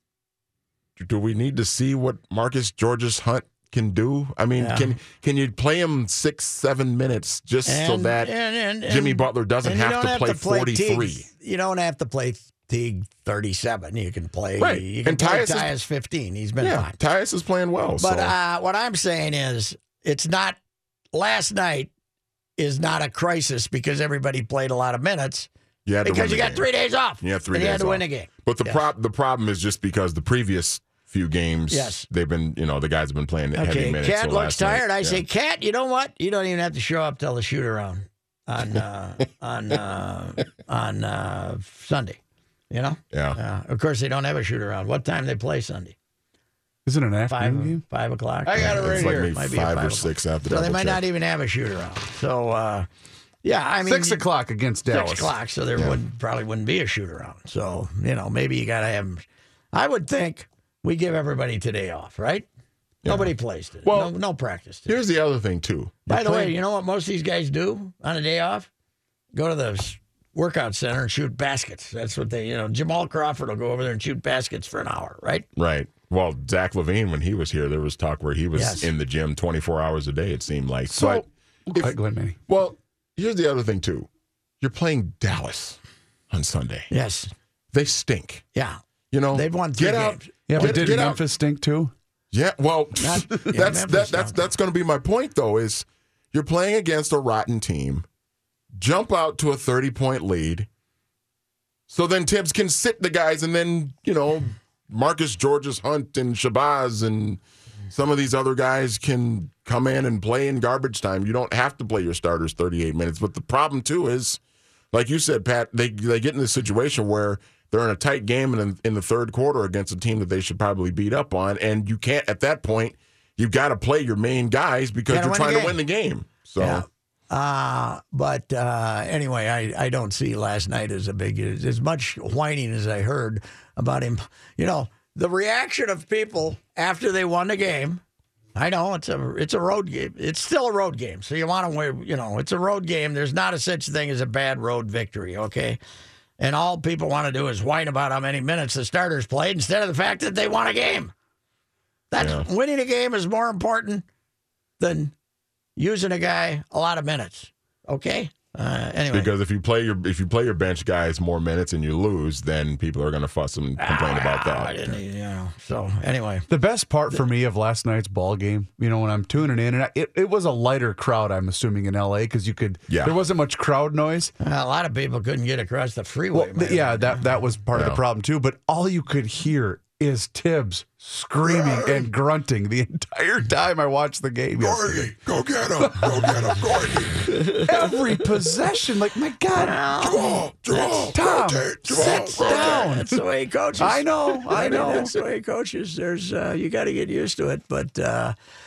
do we need to see what Marcus Georges Hunt can do? I mean, Yeah. can can you play him six, seven minutes just so that and- and- Jimmy Butler doesn't and you have to play play 43? You don't have to play Teague 37. You can play. Right. You can And play Tyus is- 15. He's been Yeah, fine. Tyus is playing well. But so. uh, what I'm saying is, it's not. Last night is not a crisis because everybody played a lot of minutes you because you got game. three days off. You have three and you days had to off. win a game. But the Yes. prob the problem is just because the previous few games, Yes. they've been you know the guys have been playing heavy Okay, minutes. Cat so looks last night- tired. I yeah. say, Cat, you know what? You don't even have to show up till the shoot around on uh, on uh, on uh, Sunday. You know. yeah. Uh, of course, they don't have a shoot around. What time they play Sunday? Is it an Five afternoon game? five o'clock. I got it right it's like here. maybe Might be five, five or o'clock. six after So they might check. not even have a shoot around. So uh, yeah, I mean Six o'clock against Dallas. Six o'clock. So there Yeah. would probably wouldn't be a shoot around. So you know maybe you got to have. 'em- I would think we give everybody today off, right? Nobody plays today. Well, no, no practice. Today. Here's the other thing too. By You're the way, you know what most of these guys do on a day off? go to the workout center and shoot baskets. That's what they, you know, Jamal Crawford will go over there and shoot baskets for an hour, right? Right. Well, Zach LaVine, when he was here, there was talk where he was Yes. in the gym 24 hours a day, it seemed like. So, but if- Hi, Glenn Manny. well, here's the other thing, too. You're playing Dallas on Sunday. Yes. They stink. Yeah. You know, They've won three get out. Games. Yeah, but did get out. Memphis stink too? Yeah, well, Not- yeah, that's that, that's that's going to be my point though. Is you're playing against a rotten team, jump out to a 30 point lead, so then Thibs can sit the guys, and then you know Marcus Georges Hunt and Shabazz and some of these other guys can come in and play in garbage time. You don't have to play your starters 38 minutes. But the problem too is, like you said, Pat, they they get in this situation where they're in a tight game in, in the third quarter against a team that they should probably beat up on, and you can't at that point. You've got to play your main guys because Gotta you're trying to win the game. So Yeah. Uh, but uh, anyway, I, I don't see last night as a big as, as much whining as I heard about him. You know, the reaction of people after they won the game. I know it's a it's a road game. It's still a road game, so you want to win. You know, it's a road game. There's not a such thing as a bad road victory. Okay. And all people want to do is whine about how many minutes the starters played instead of the fact that they won a game. That's Yeah. winning a game is more important than using a guy a lot of minutes. Okay. Uh, anyway, because if you play your if you play your bench guys more minutes and you lose, then people are going to fuss and complain about Ah, I that. didn't, you know. So anyway, The best part for me of last night's ball game, you know, when I'm tuning in, and I, it, it was a lighter crowd, I'm assuming in LA, because you could, Yeah. there wasn't much crowd noise. a lot of people couldn't get across the freeway. Well, yeah, that that was part of the problem too. But all you could hear is Thibs screaming and grunting the entire time I watched the game yesterday. go get him! Go get him, Gordy! Every possession, like my God, Jamal, Jamal, Tom, rotate, sit down. That's the way he coaches. I know, I mean, know. That's the way he coaches. There's uh, you got to get used to it. But uh,